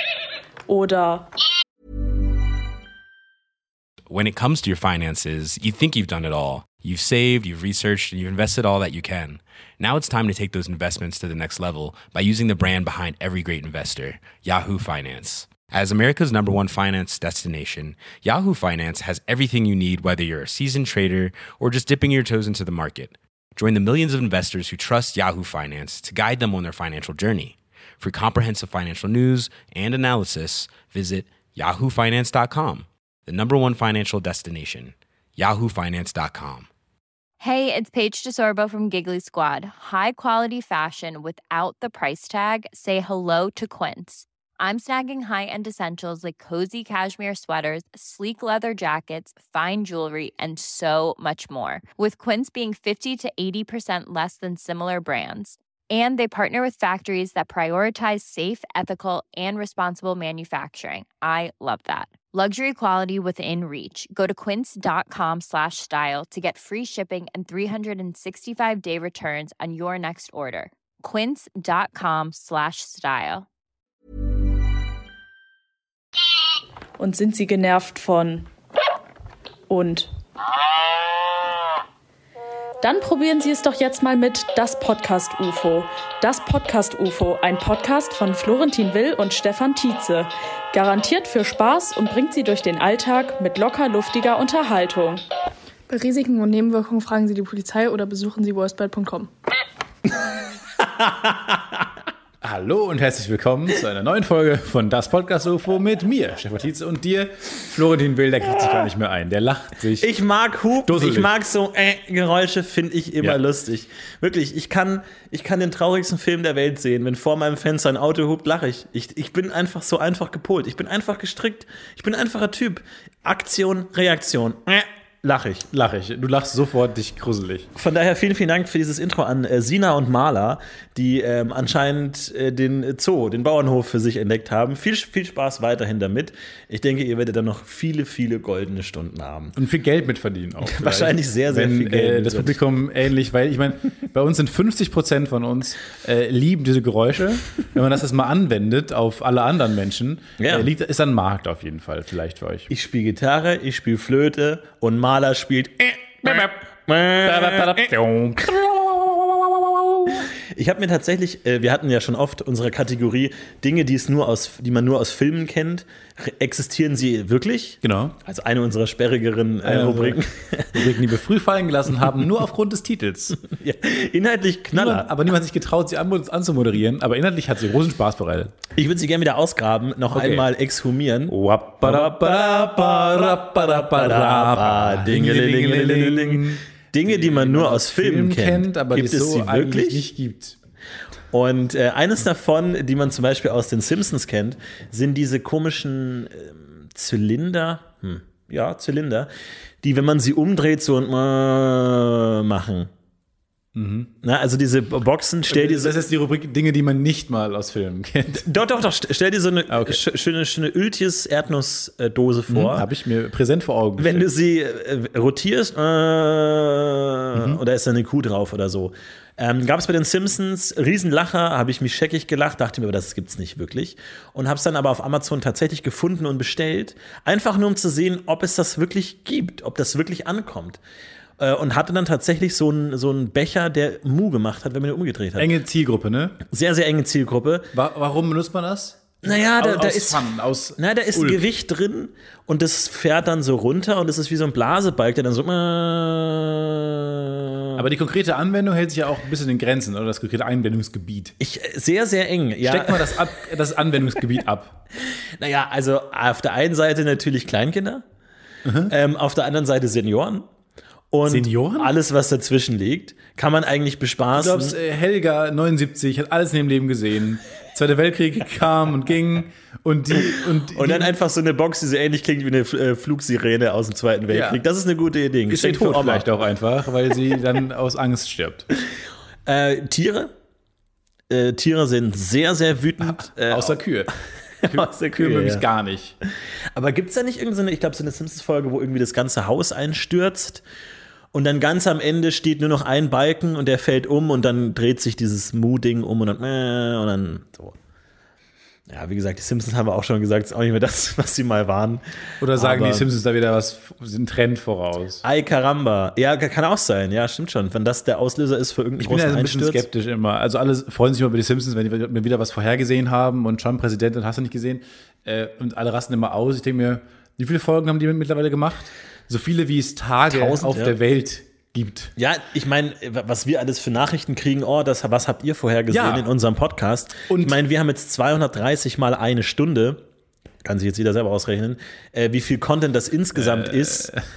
oder when it comes to your finances, you think you've done it all. You've saved, you've researched, and you've invested all that you can. Now it's time to take those investments to the next level by using the brand behind every great investor, Yahoo Finance. As America's number one finance destination, Yahoo Finance has everything you need, whether you're a seasoned trader or just dipping your toes into the market. Join the millions of investors who trust Yahoo Finance to guide them on their financial journey. For comprehensive financial news and analysis, visit yahoofinance.com the number one financial destination, yahoofinance.com. Hey, it's Paige DeSorbo from Giggly Squad. High quality fashion without the price tag. Say hello to Quince. I'm snagging high-end essentials like cozy cashmere sweaters, sleek leather jackets, fine jewelry, and so much more. With Quince being 50 to 80% less than similar brands. And they partner with factories that prioritize safe, ethical, and responsible manufacturing. I love that. Luxury quality within reach. Go to quince.com slash style to get free shipping and 365 day returns on your next order. Quince.com slash style. und sind sie genervt von und. Dann probieren Sie es doch jetzt mal mit Das Podcast UFO. Das Podcast UFO, ein Podcast von Florentin Will und Stefan Tietze. Garantiert für Spaß und bringt Sie durch den Alltag mit locker luftiger Unterhaltung. Bei Risiken und Nebenwirkungen fragen Sie die Polizei oder besuchen Sie worstbad.com. Hallo und herzlich willkommen zu einer neuen Folge von Das Podcast UFO mit mir, Stefan Tietze und dir. Florentin Will, der kriegt sich gar nicht mehr ein. Der lacht sich. Ich mag Hupen, Dusselig. ich mag so äh, Geräusche, finde ich immer Ja. lustig. Wirklich, ich kann, ich kann den traurigsten Film der Welt sehen. Wenn vor meinem Fenster ein Auto hupt, lache ich. ich. Ich bin einfach so einfach gepolt. Ich bin einfach gestrickt. Ich bin ein einfacher Typ. Aktion, Reaktion. Äh, lache ich. lache ich. Du lachst sofort dich gruselig. Von daher vielen, vielen Dank für dieses Intro an äh, Sina und Marla, die ähm, anscheinend äh, den Zoo, den Bauernhof für sich entdeckt haben. Viel, viel Spaß weiterhin damit. Ich denke, ihr werdet dann noch viele, viele goldene Stunden haben. Und viel Geld mitverdienen auch. vielleicht. Wahrscheinlich sehr, sehr Wenn, viel Geld Äh, das mitverdienen. Publikum ähnlich, weil ich meine, bei uns sind 50 Prozent von uns äh, lieben diese Geräusche. Wenn man das jetzt mal anwendet auf alle anderen Menschen, Ja. äh, liegt, ist ein Markt auf jeden Fall vielleicht für euch. Ich spiele Gitarre, ich spiele Flöte und Maler spielt. Ich habe mir tatsächlich, äh, wir hatten ja schon oft unsere Kategorie Dinge, die es nur aus, die man nur aus Filmen kennt, re- existieren sie wirklich? Genau. Also eine unserer sperrigeren äh, Also, Rubriken. Rubriken, die wir früh fallen gelassen haben, nur aufgrund des Titels. ja, inhaltlich Niemand, Knaller. aber niemand hat sich getraut, sie an, anzumoderieren, aber inhaltlich hat sie großen Spaß bereitet. Ich würde sie gerne wieder ausgraben, noch Okay. einmal exhumieren. Dinge, Dinge, die man nur aus Filmen kennt, aber gibt die es so sie wirklich? nicht gibt. Und äh, eines davon, die man zum Beispiel aus den Simpsons kennt, sind diese komischen ähm, Zylinder. Hm. Ja, Zylinder, die, wenn man sie umdreht, so und äh, machen. Na, also diese Boxen, stell dir Mhm. Das so. ist die Rubrik Dinge, die man nicht mal aus Filmen kennt. Doch, doch, doch, stell dir so eine Ah, okay. sch schöne, schöne Ultis-Erdnussdose vor. Habe ich mir präsent vor Augen. Wenn du gestellt. sie äh, rotierst, äh, oder ist da eine Kuh drauf oder so. Ähm, Gab es bei den Simpsons Riesenlacher, habe ich mich scheckig gelacht, dachte mir, aber das gibt's nicht wirklich. Und habe es dann aber auf Amazon tatsächlich gefunden und bestellt. Einfach nur, um zu sehen, ob es das wirklich gibt, ob das wirklich ankommt. Äh, und hatte dann tatsächlich so einen so einen Becher, der Mu gemacht hat, wenn man ihn umgedreht hat. enge Zielgruppe, ne? Sehr, sehr enge Zielgruppe. Wa- Warum benutzt man das? Naja, da, Aus- da aus ist. Fun, aus Na, da ist ein Ulk. Gewicht drin und das fährt dann so runter und es ist wie so ein Blasebalg, der dann so. äh, Aber Aber die konkrete Anwendung hält sich ja auch ein bisschen in Grenzen, oder das konkrete Anwendungsgebiet. ich, äh, sehr, sehr eng. Ja, Steckt mal das, ab, das Anwendungsgebiet ab. naja, also auf der einen Seite natürlich Kleinkinder, ähm, auf der anderen Seite Senioren. Und Mhm. Senioren? alles, was dazwischen liegt, kann man eigentlich Du glaubst, bespaßen. äh, Helga 79 hat alles in ihrem Leben gesehen. Zweiter Weltkrieg kam und ging und die und, Und dann äh, die, einfach so eine Box, die so ähnlich klingt wie eine äh, Flugsirene aus dem Zweiten Weltkrieg. Das ist eine gute Idee. ist sie Geschenk von tot Oma. vielleicht auch einfach, weil sie dann aus Angst stirbt. Äh, Tiere? Äh, Tiere sind sehr, sehr wütend. Äh, Außer Kühe. Außer Kühe Kühe, mögen ja. es gar nicht. Aber gibt es da nicht irgendeine, ich glaube, so eine Simpsons-Folge, wo irgendwie das ganze Haus einstürzt Und dann ganz am Ende steht nur noch ein Balken und der fällt um und dann dreht sich dieses Mu-Ding um und dann, äh, und dann so. Ja, wie gesagt, die Simpsons haben wir auch schon gesagt, ist auch nicht mehr das, was sie mal waren. Oder sagen Aber- die Simpsons da wieder was, sind Trend voraus? Ay Caramba. Ja, kann auch sein. Ja, stimmt schon. Wenn das der Auslöser ist für irgendeinen Ich bin großen ja so ein bisschen Einsturz. skeptisch immer. Also alle freuen sich immer über die Simpsons, wenn die mir wieder was vorhergesehen haben und Trump Präsident und hast du nicht gesehen. Äh, und alle rasten immer aus. Ich denke mir, wie viele Folgen haben die mittlerweile gemacht? So viele, wie es Tage Tausend, auf ja. der Welt gibt. Ja, ich meine, was wir alles für Nachrichten kriegen, oh, das, was habt ihr vorher gesehen Ja. in unserem Podcast? Und- ich meine, wir haben jetzt 230 mal eine Stunde, kann sich jetzt jeder selber ausrechnen, äh, wie viel Content das insgesamt Äh. ist,